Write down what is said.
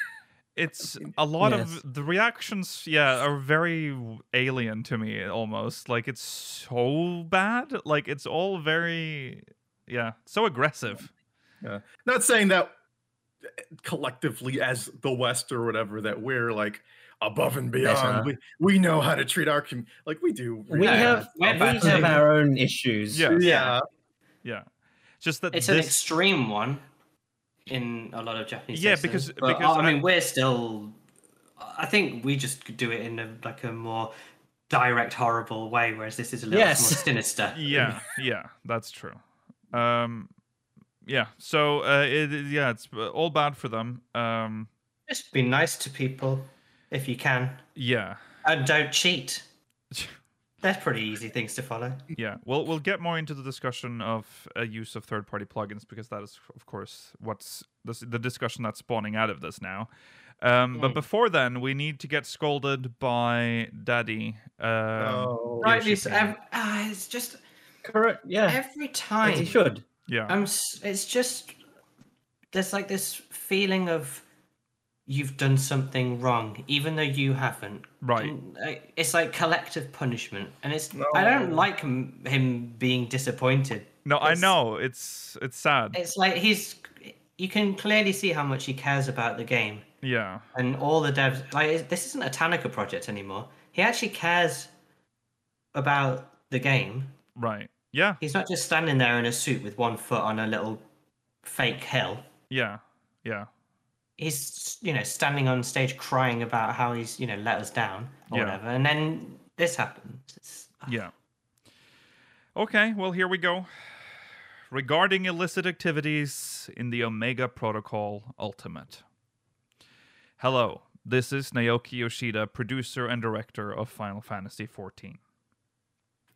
it's a lot Yes. of the reactions yeah are very alien to me almost like it's so bad like it's all very yeah so aggressive Not saying that collectively as the West or whatever that we're like above and Better. beyond. We, we know how to treat our community. Like we do. we Yeah. have we We're back have to- our own issues Yeah. yeah. yeah just that It's an this extreme one in a lot of Japanese. Yeah, systems, because- but, because I, I- mean, we're still. I think we just do it in a, like a more direct, horrible way, whereas this is a little Yes. more sinister. yeah yeah that's true um yeah so uh it, it- yeah it's uh, all bad for them um Just be nice to people if you can, yeah and don't cheat. That's pretty easy things to follow. yeah we'll we'll get more into the discussion of uh, use of third party plugins because that is of course what's this, the discussion that's spawning out of this now Um, Yay. But before then, we need to get scolded by Daddy. Um, oh, Rightly, Yoshi so, fan. ev- ah, it's just Correct. Yeah. every As time. he should. Yeah. I'm. s- It's just there's like this feeling of you've done something wrong, even though you haven't. Right. And, like, It's like collective punishment, and it's. I don't No. like him, him being disappointed. no, I it's- know. It's it's sad. It's like he's. You can clearly see how much he cares about the game yeah. and all the devs. Like it- this isn't a Tanaka project anymore. He actually cares about the game. Right. Yeah. He's not just standing there in a suit with one foot on a little fake hill. Yeah. Yeah. he's you know standing on stage crying about how he's you know let us down or Yeah. whatever and then this happens it's, ah, Yeah. Okay, well, here we go. Regarding illicit activities in the Omega Protocol Ultimate. Hello, this is Naoki Yoshida, producer and director of Final Fantasy XIV.